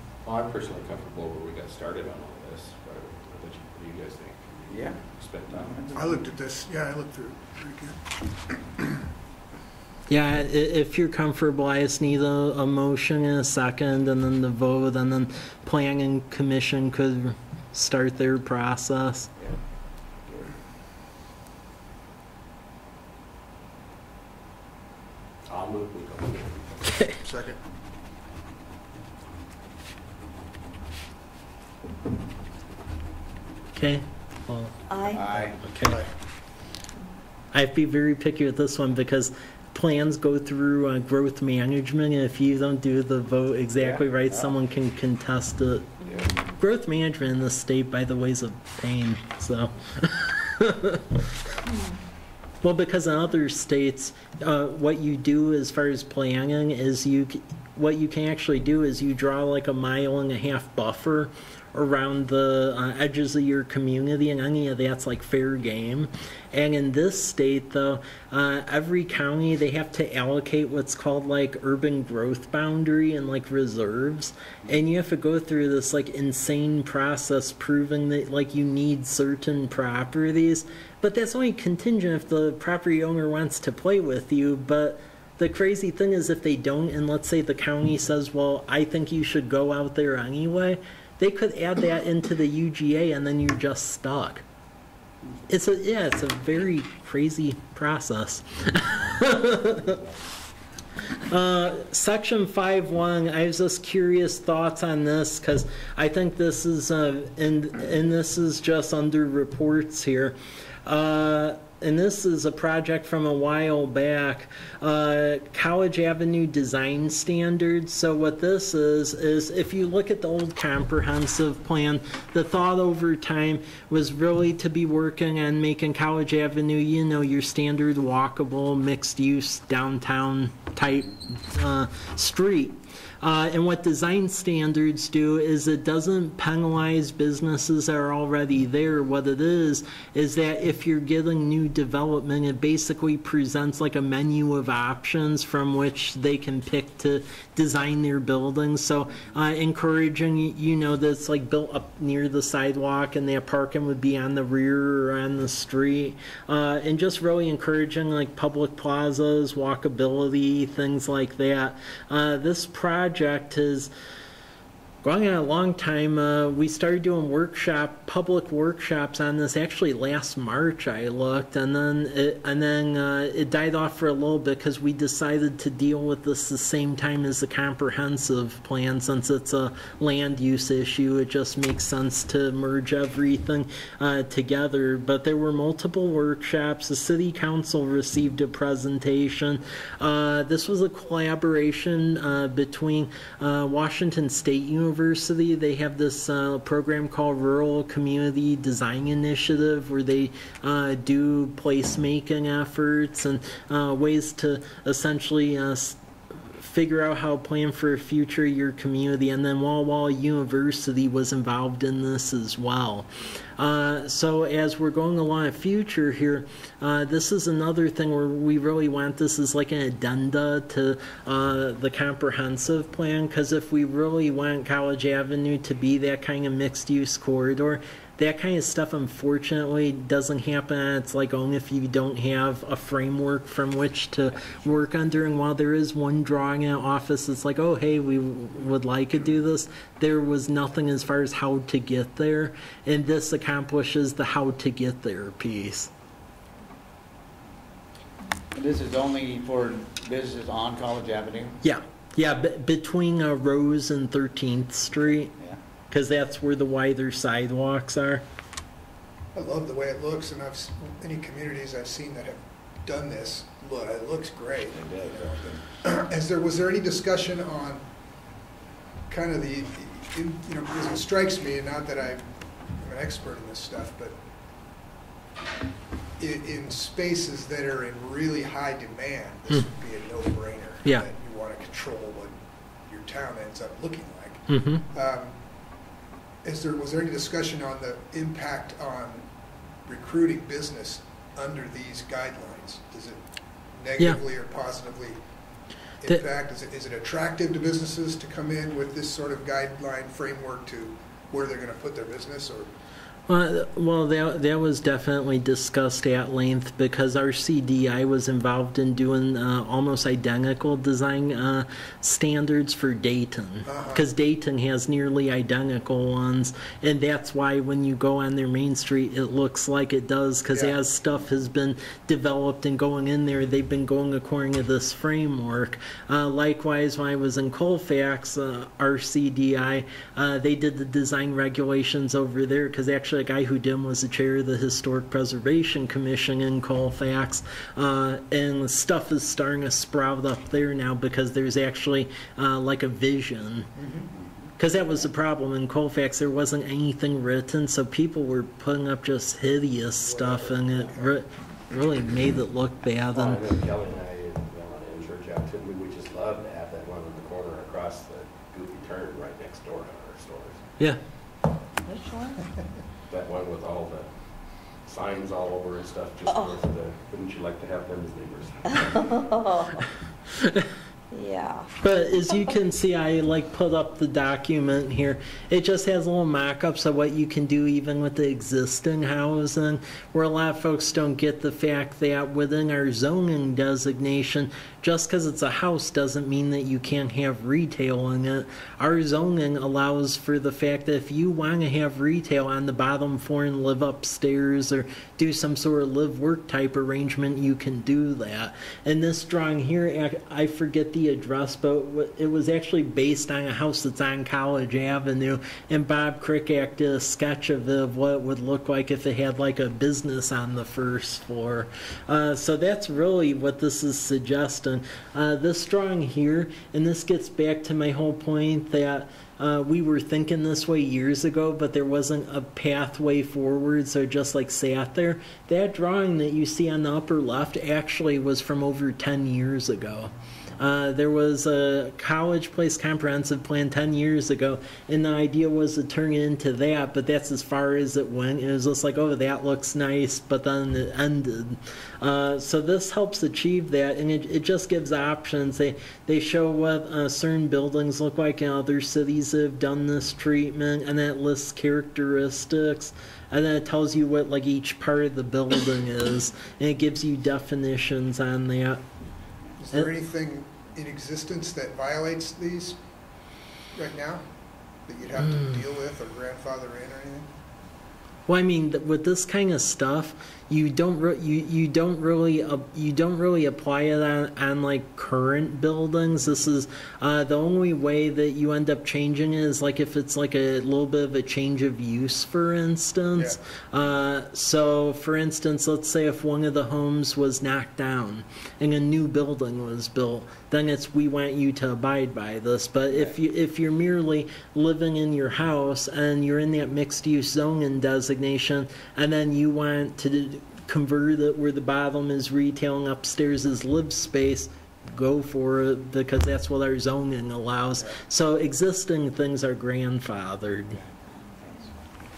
Well, I'm personally comfortable where we got started on all this. What what do you- what do you guys think? Yeah. Spent time. I looked at this, yeah, I looked through it, pretty. Yeah, if you're comfortable, I just need a, a motion and a second and then the vote and then planning commission could start their process. Okay. I'll move. Second. Okay. Well, Aye. Okay. I have to be very picky with this one because plans go through uh, growth management, and if you don't do the vote exactly yeah, right, yeah. someone can contest it. Growth management in this state, by the ways of pain, so. Well, because in other states, uh, what you do as far as planning is you, what you can actually do is you draw like a mile and a half buffer around the uh, edges of your community, and any of that's like fair game. And in this state, though, uh, every county they have to allocate what's called like urban growth boundary and like reserves, and you have to go through this like insane process proving that like you need certain properties. But that's only contingent if the property owner wants to play with you. But the crazy thing is, if they don't, and let's say the county says, well, I think you should go out there anyway, they could add that into the UGA and then you're just stuck. It's a, yeah, it's a very crazy process. Uh, Section five one, I was just curious thoughts on this, because I think this is, uh, and, and this is just under reports here. Uh, and this is a project from a while back, uh, College Avenue Design Standards. So what this is, is if you look at the old comprehensive plan, the thought over time was really to be working on making College Avenue, you know, your standard walkable, mixed-use downtown type uh, street. Uh, and what design standards do is it doesn't penalize businesses that are already there. What it is, is that if you're getting new development, it basically presents like a menu of options from which they can pick to design their buildings. So uh, encouraging, you know, that it's like built up near the sidewalk and that parking would be on the rear or on the street. Uh, and just really encouraging like public plazas, walkability, things like that. Uh, this project is going on a long time. Uh, we started doing workshop, public workshops on this actually last March. I looked, and then it, and then uh, it died off for a little bit because we decided to deal with this the same time as the comprehensive plan. Since it's a land use issue, it just makes sense to merge everything uh, together. But there were multiple workshops. The city council received a presentation. Uh, this was a collaboration uh, between uh, Washington State University. They have this uh, program called Rural Community Design Initiative where they uh, do placemaking efforts and uh, ways to essentially uh, figure out how to plan for a future your community. And then Walla Walla University was involved in this as well. Uh, so as we're going along a future here, uh, this is another thing where we really want this as like an addenda to uh, the comprehensive plan. Because if we really want College Avenue to be that kind of mixed-use corridor, that kind of stuff unfortunately doesn't happen. Its like only if you don't have a framework from which to work under. And while there is one drawing in office it's like oh hey we would like to do this there was nothing as far as how to get there. And this accomplishes the how to get there piece. This is only for businesses on College Avenue? yeah. Yeah b- between uh, rose and 13th street. Because that's where the wider sidewalks are I love the way it looks, and I've, s- any communities I've seen that have done this, look, it looks great. As there, was there any discussion on kind of the, in- you know, because it strikes me, and not that I'm an expert in this stuff, but in, in spaces that are in really high demand, this would be a no-brainer. Yeah. That you want to control what your town ends up looking like. Mm-hmm. Um, Is there, was there any discussion on the impact on recruiting business under these guidelines? Does it negatively or positively The- impact? Is it, is it attractive to businesses to come in with this sort of guideline framework to where they're gonna put their business or? Well, well, that that was definitely discussed at length because RCDI was involved in doing uh, almost identical design uh, standards for Dayton Uh-huh. because Dayton has nearly identical ones, and that's why when you go on their main street, it looks like it does because Yeah. as stuff has been developed and going in there, they've been going according to this framework. Uh, likewise, when I was in Colfax, uh, uh, they did the design regulations over there because actually actually, a guy who 'em was the chair of the Historic Preservation Commission in Colfax. Uh, and stuff is starting to sprout up there now because there's actually uh, like a vision. Because that was the problem in Colfax, there wasn't anything written, so people were putting up just hideous stuff, and it re- really made it look bad. And know signs all over and stuff, just north of the, wouldn't you like to have them as neighbors? Yeah. But as you can see, I like put up the document here. It just has little mock-ups of what you can do even with the existing housing, where a lot of folks don't get the fact that within our zoning designation, just because it's a house doesn't mean that you can't have retail in it. Our zoning allows for the fact that if you want to have retail on the bottom floor and live upstairs or do some sort of live-work type arrangement, you can do that. And this drawing here, I forget the address, but it was actually based on a house that's on College Avenue. And Bob Crick did a sketch of it, of what it would look like if it had like a business on the first floor. Uh, so that's really what this is suggesting. Uh, this drawing here, and this gets back to my whole point that uh, we were thinking this way years ago, but there wasn't a pathway forward, so just like sat there. That drawing that you see on the upper left actually was from over 10 years ago. Uh, there was a college place comprehensive plan 10 years ago, and the idea was to turn it into that, but that's as far as it went. It was just like, oh, that looks nice, but then it ended. Uh, so this helps achieve that, and it, it just gives options. They, they show what uh, certain buildings look like in other cities that have done this treatment, and that lists characteristics. And then it tells you what like each part of the building is, and it gives you definitions on that. Is there anything in existence that violates these right now? That you'd have Hmm. to deal with or grandfather in or anything? Well, I mean, with this kind of stuff, you don't re- you you don't really uh, you don't really apply it on, on like current buildings. This is uh, the only way that you end up changing it is like if it's like a little bit of a change of use, for instance. Uh, so, for instance, let's say if one of the homes was knocked down and a new building was built, then it's we want you to abide by this. But if you if you're merely living in your house and you're in that mixed use zoning designation, and then you want to convert it where the bottom is retail and upstairs is live space, go for it because that's what our zoning allows. So existing things are grandfathered.